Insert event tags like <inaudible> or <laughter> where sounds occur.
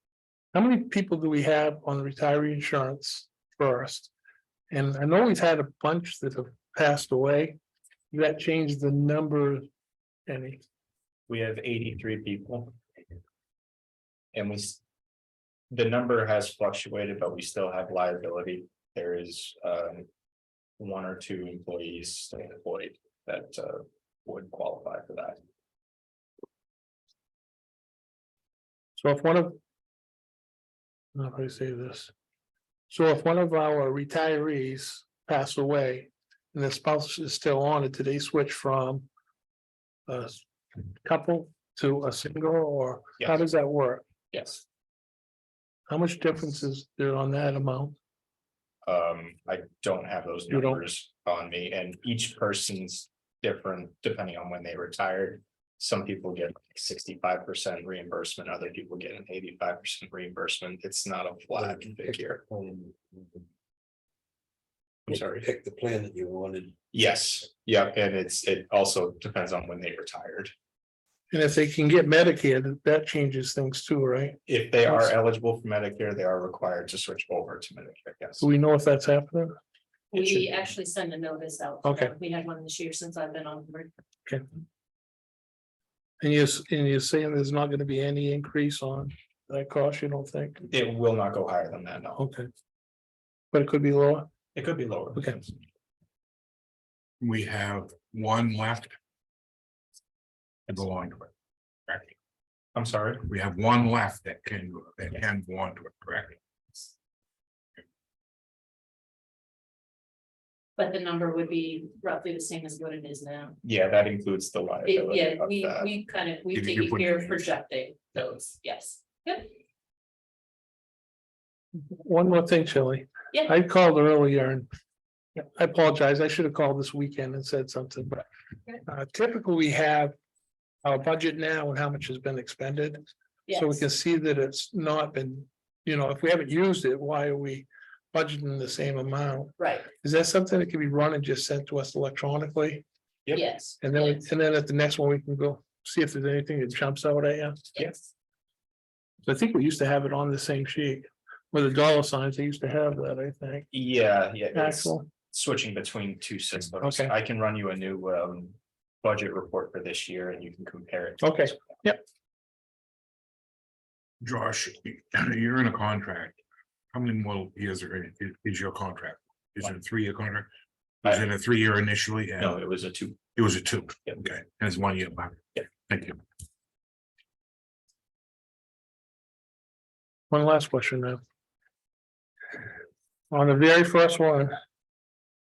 How many people do we have on the retiree insurance first? And I know we've had a bunch that have passed away. That changed the number any. We have eighty-three people. And we. s- The number has fluctuated, but we still have liability. There is um. One or two employees still employed that uh would qualify for that. So if one of. I don't know How do I say this? So if one of our retirees pass away and the spouse is still on it, do they switch from? A s- couple to a single or how Yes. does that work? Yes, How much difference is there on that amount? um, I don't have those You don't? numbers on me and each person's different depending on when they retired. Some people get sixty-five percent reimbursement, other people get an eighty-five percent reimbursement. It's not a flat figure. I'm sorry. Pick the plan that you wanted. Yes, yeah, and it's, it also depends on when they retired. And if they can get Medicare, that- that changes things too, right? If they are Yes. eligible for Medicare, they are required to switch over to Medicare, yes. Do we know if that's happening? It should We be. actually send a notice out. Okay. We had one this year since I've been on. board. Okay. And you're, s- and you're saying there's not gonna be any increase on that cost, you don't think? It will not go higher than that, no. Okay. But it could be lower. It could be lower. Okay. We have one left. That belong to it. Correct. I'm sorry, We have one left that can, that can belong to it, correct? But the number would be roughly the same as what it is now. yeah, that includes the It- liability Yeah, of we, that. we kind of, we If you take put care it of in. projecting those, yes. Yep, One more thing, Shelley. Yeah. I called earlier and I apologize. I should have called this weekend and said something, but Okay. uh, typically we have our budget now and how much has been expended. So we yes. can see that it's not been, you know, if we haven't used it, why are we budgeting the same amount? Right, Is that something that can be run and just sent to us electronically? Yep. yes. And then, we- yes, and then at the next one, we can go see if there's anything that jumps out at you. Yes, So I think we used to have it on the same sheet with the dollar signs. They used to have that, I think. Yeah, yeah, it's Actual. switching between two systems. Okay. I can run you a new um budget report for this year and you can compare it. to Okay. this. Josh, <clears throat> you're in a contract. How many more years are in, is- is your contract? Is it a three-year contract? Was it a three-year initially? and Uh, No, it was a two, It was a two, Yeah. okay, and it's one year left. Yeah. Thank you. One last question now. On the very first one.